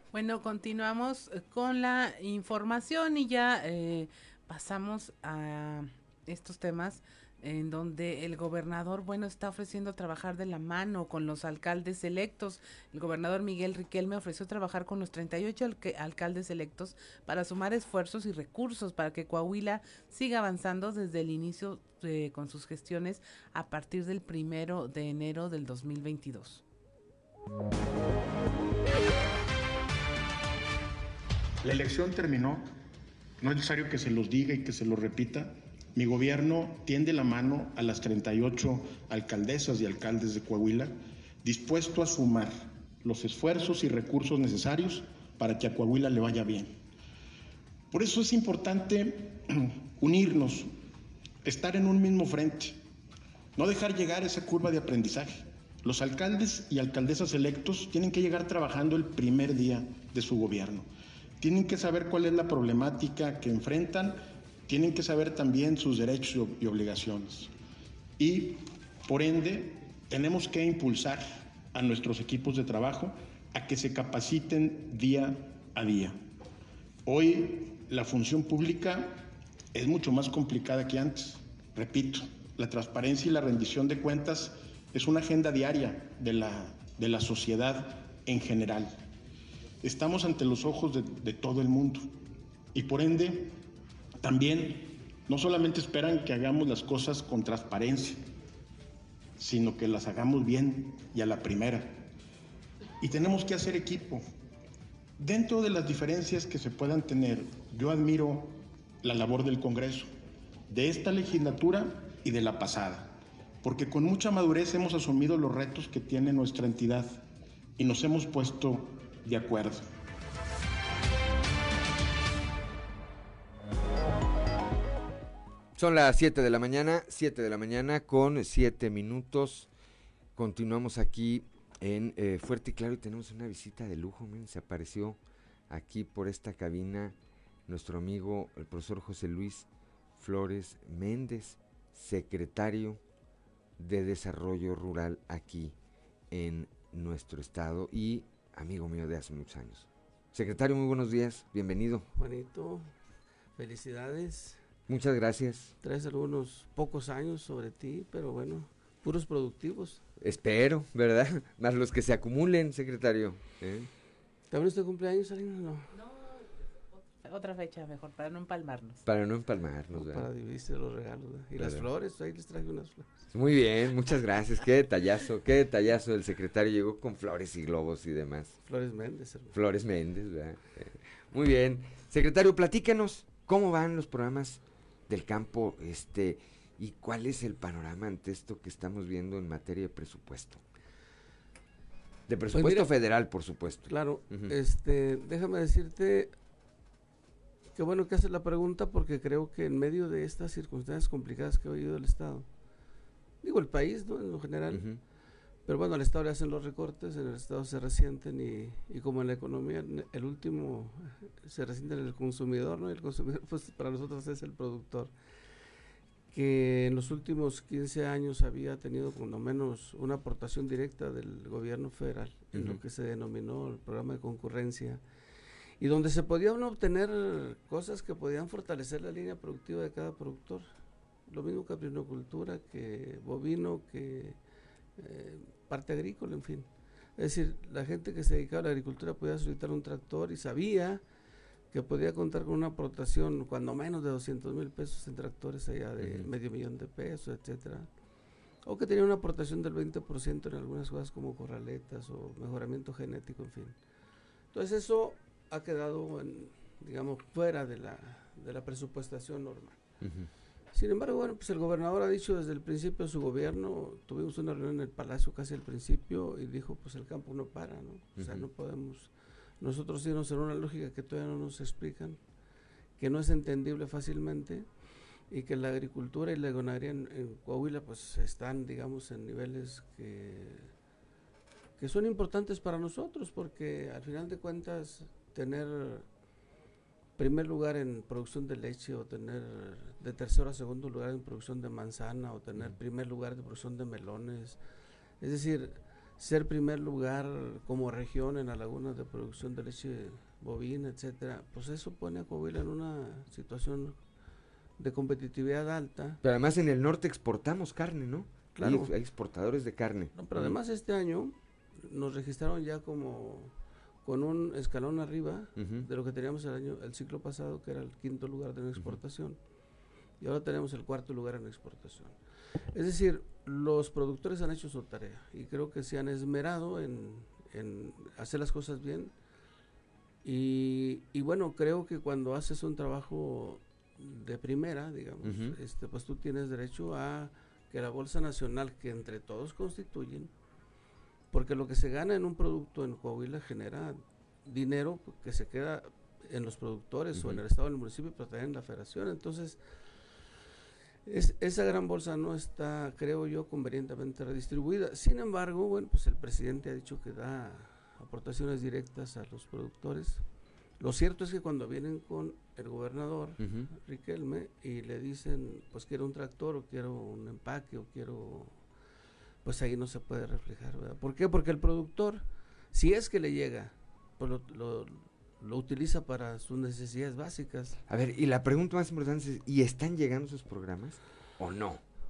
Bueno, continuamos con la información y ya eh, pasamos a estos temas en donde el gobernador, bueno, está ofreciendo trabajar de la mano con los alcaldes electos. El gobernador Miguel Riquelme ofreció trabajar con los 38 alcaldes electos para sumar esfuerzos y recursos para que Coahuila siga avanzando desde el inicio eh, con sus gestiones a partir del primero de enero del 2022. La elección terminó, no es necesario que se los diga y que se lo repita mi gobierno tiende la mano a las 38 alcaldesas y alcaldes de Coahuila, dispuesto a sumar los esfuerzos y recursos necesarios para que a Coahuila le vaya bien. Por eso es importante unirnos, estar en un mismo frente, no dejar llegar esa curva de aprendizaje. Los alcaldes y alcaldesas electos tienen que llegar trabajando el primer día de su gobierno. Tienen que saber cuál es la problemática que enfrentan tienen que saber también sus derechos y obligaciones. Y, por ende, tenemos que impulsar a nuestros equipos de trabajo a que se capaciten día a día. Hoy la función pública es mucho más complicada que antes. Repito, la transparencia y la rendición de cuentas es una agenda diaria de la, de la sociedad en general. Estamos ante los ojos de, de todo el mundo y por ende también no solamente esperan que hagamos las cosas con transparencia, sino que las hagamos bien y a la primera. Y tenemos que hacer equipo. Dentro de las diferencias que se puedan tener, yo admiro la labor del Congreso, de esta legislatura y de la pasada, porque con mucha madurez hemos asumido los retos que tiene nuestra entidad y nos hemos puesto de acuerdo. Son las 7 de la mañana, 7 de la mañana con 7 minutos. Continuamos aquí en eh, Fuerte y Claro y tenemos una visita de lujo. Se apareció aquí por esta cabina nuestro amigo el profesor José Luis Flores Méndez, secretario de Desarrollo Rural aquí en nuestro estado y amigo mío de hace muchos años. Secretario, muy buenos días, bienvenido. Juanito, felicidades Muchas gracias. Traes algunos pocos años sobre ti, pero bueno, puros productivos. Espero, ¿verdad? Más los que se acumulen, secretario. ¿eh? ¿También usted cumpleaños, Salinas? No. no. Otra fecha mejor, para no empalmarnos. Para no empalmarnos, ¿verdad? Para dividirse los regalos. ¿verdad? Y las flores, ahí les traje unas flores. Muy bien, muchas gracias. Qué detallazo, qué detallazo del secretario. Llegó con flores y globos y demás. Flores Méndez. Hermano. Flores Méndez, ¿verdad? Eh, muy bien. Secretario, platícanos, ¿cómo van los programas del campo, este, y cuál es el panorama ante esto que estamos viendo en materia de presupuesto. De pues presupuesto federal, por supuesto. Claro, este, déjame decirte que bueno que haces la pregunta porque creo que en medio de estas circunstancias complicadas que ha vivido el Estado, digo el país, ¿no? En lo general, pero bueno, al Estado le hacen los recortes, en el Estado se resienten y, y, como en la economía, el último se resiente en el consumidor, ¿no? Y el consumidor, pues para nosotros es el productor. Que en los últimos 15 años había tenido por lo menos una aportación directa del gobierno federal, en lo que se denominó el programa de concurrencia, y donde se podían obtener cosas que podían fortalecer la línea productiva de cada productor. Lo mismo que aprinocultura, que bovino, que eh, parte agrícola, en fin. Es decir, la gente que se dedicaba a la agricultura podía solicitar un tractor y sabía que podía contar con una aportación cuando menos de 200 mil pesos en tractores allá de medio millón de pesos, etcétera. O que tenía una aportación del 20% en algunas cosas como corraletas o mejoramiento genético, en fin. Entonces eso ha quedado, en, digamos, fuera de la, de la presupuestación normal. Sin embargo, bueno, pues el gobernador ha dicho desde el principio de su gobierno, tuvimos una reunión en el Palacio casi al principio y dijo, pues el campo no para, ¿no? O sea, no podemos nosotros seguimos en una lógica que todavía no nos explican, que no es entendible fácilmente y que la agricultura y la ganadería en, Coahuila pues están digamos en niveles que, que son importantes para nosotros porque al final de cuentas tener primer lugar en producción de leche o tener de tercero a segundo lugar en producción de manzana o tener primer lugar de producción de melones. Es decir, ser primer lugar como región en la laguna de producción de leche bovina, etcétera, pues eso pone a Coahuila en una situación de competitividad alta. Pero además en el norte exportamos carne, ¿no? Claro. Hay, exportadores de carne. pero además este año nos registraron ya como con un escalón arriba de lo que teníamos el año el ciclo pasado que era el quinto lugar de exportación. Y ahora tenemos el cuarto lugar en exportación. Es decir los productores han hecho su tarea y creo que se han esmerado en, hacer las cosas bien. Y, bueno creo que cuando haces un trabajo de primera digamos este pues tú tienes derecho a que la bolsa nacional que entre todos constituyen porque lo que se gana en un producto en Coahuila genera dinero que se queda en los productores o en el estado del municipio, pero también en la federación. Entonces, es, esa gran bolsa no está, creo yo, convenientemente redistribuida. Sin embargo, bueno, pues el presidente ha dicho que da aportaciones directas a los productores. Lo cierto es que cuando vienen con el gobernador, Riquelme, y le dicen, pues quiero un tractor o quiero un empaque o quiero pues ahí no se puede reflejar, ¿verdad? ¿Por qué? Porque el productor, si es que le llega, pues lo, utiliza para sus necesidades básicas. A ver, y la pregunta más importante es, ¿y están llegando esos programas o no?